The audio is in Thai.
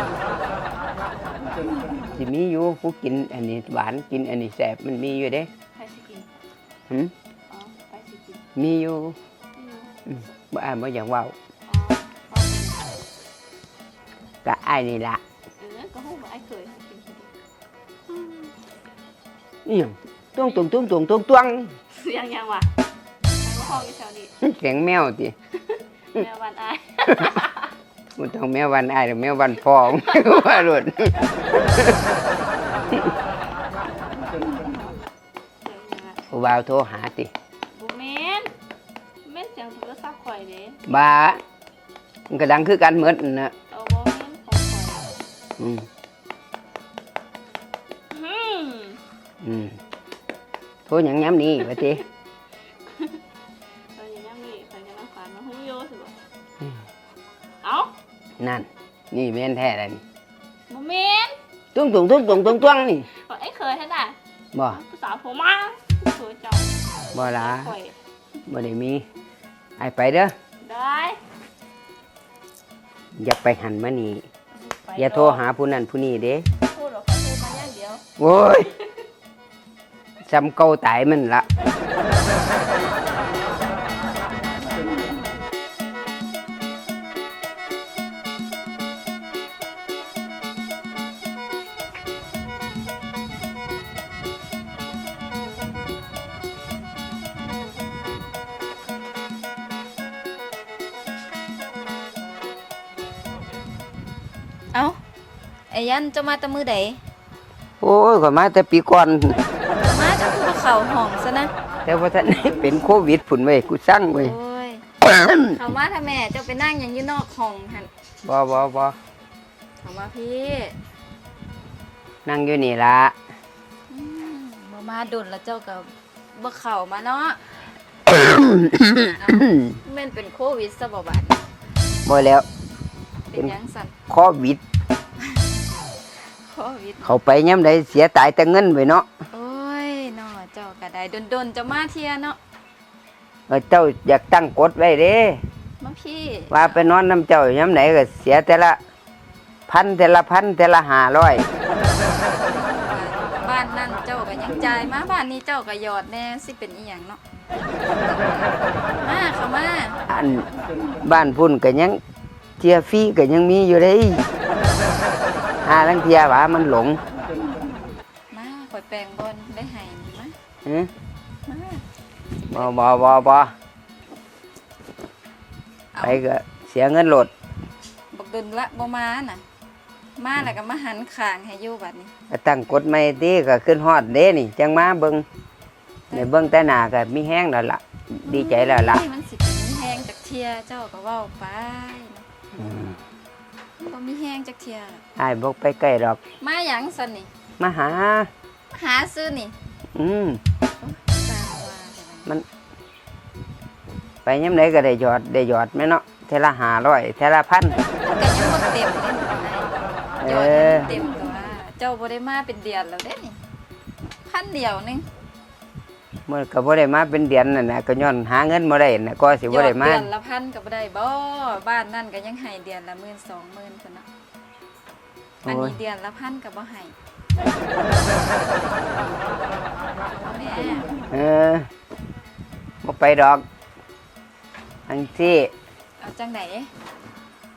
สิมีอยู่ผู้กินอันนี้หวานกินอันนี้แสบมันมีอยู่เด้ใครสิกินหืมอ๋อใครสิกินมีอยู่อืมบ่อ้ายบ่อยากเว้าอ๋อเอาเป็นก็อ้ายนี่ล่ะเออก็ฮู้ว่าไอ้เคยให้กินพอดีอืมนี่หยัง ตวงตวงตวงตวงตวงตวงเสียงยังวะใครว่าห้องอยู่แถวนี้เสียงแมวติแม่วันอายมันต้องแมววันอ้ายหรือแมววันพ่อว่าหลุดเสียงยังอะผู้บ่าวโทรหาติบุเมนเมนเสียงโทรศัพท์ข่อยเด้บ้ามันก็ดังคือกันเหมือนนั่นน่ะเอาบ่เมนของข่อยอืมอืม อืมโทรหยังย้ำนี้ว่าติตอนนี้ยังมีข่อยกำลังฝันว่าฮู้โยสิบ่อืมเอ้านั่น นี่แม่นแท้แล้วนี่บุเมนตวงตวงตวงตวงตวงตวงนี่ว่าไอ้เคยท่านน่ะบ่ผู้สาวผมมาสวยเจ้าบ่ล่ะข่อยบ่ได้มีไอ้ไปเด้อได้อย่าไปหันมานี่ไปอย่าโทรหาผู้นั้นผู้นี้เด้พูดหรอกเขาโทรมาอย่างเดียวโว้ยจำเก่าตายมันละเอ้าไอ้ยั นเจะมาแตะมือใดโอ้ยก็มาแต่ปีก่อนมา เจะคือมาเข่าห้องซะนะแต่ว่าท่านได้เป็นโควิดผุนเว้ยกูสั่งเว้ยโอ้ยเขามาถ้าแม่เจ้าไปนั่งอย่างอยืนนอกห้องหันบ่บ่บ่เขามาพี่นั่งอยู่นี่ละอืมบ่มาดุนแล้วเจ้าก็บ่เข่ามาเนาะแม่นเป็นโควิดซะบ่บาดบ่แล้วเป็นหยังสั่นโควิด โควิด เขาไปย่ำใดเสียตายแต่เงินไว้เนาะ โอ้ยน้อเจ้าก็ก็ได้ดนๆจะมาเที่ยเนาะเออเจ้าอยากตั้งกฎไว้เด้มาพี่ว่าไปนอนน้ำเจ้าย้ำไหนก็เสียแต่ละพันแต่ละพันแต่ละห้าร้อยบ้านนั่นเจ้าก็ยังจ่ายมาบ้านนี้เจ้าก็หยอดแน่สิเป็นอีหยังเนาะมาเข้ามาอันบ้านพุ่นก็ยังเทียฟรีก็ยังมีอยู่เลยหาลังเทียว่ามันหลง มาฮะมาบ่บ่บ่บ่เอาไปก็เสียเงินโหลดบักดนละบ่มาน่ะ มาแล้วก็มาหันข้างให้อยู่บัดนี้ก็ตั้งกฎไม่ตีก็ขึ้นฮอดเด้นี่ จังมาเบิงในเบิงแต่หน้าก็มีแห้งแล้วล่ะ ดีใจแล้วล่ะเฮ้ยมันสิเป็นมีแห้งจากเทียเจ้าก็เว้าไปเนาะอืมบ่มีแห้งจากเทียอ้ายบ่ไปใกล้ดอก มาหยังซั่นนี่มาหา หาซื้อนี่ อืมตาว่าแต่ว่าไปยามไหนก็ได้หยอดได้หยอดแม่เนาะเทอละห้าร้อยเทอละพันมันก็ยังบ่เต็มเด้นายยอดเออยังบ่เต็มตัวเจ้าบ่ได้มาเป็นเดือนแล้วเด้นี่พันเดียวหนึงมันก็บ่ได้มาเป็นเดือนนั่นน่ะก็ย้อนหาเงินบ่ได้น่ะก็สิบ่ได้มาเดือนละพันก็บ่ได้บ่บ้านนั่นก็ยังให้เดือนละหมื่นสองหมื่นพุ่นน่ะอันโอ้ยนี้เดือนละพันก็บ่ให้แม่ เออบ่ไปดอกอังซี่เอาจังไหน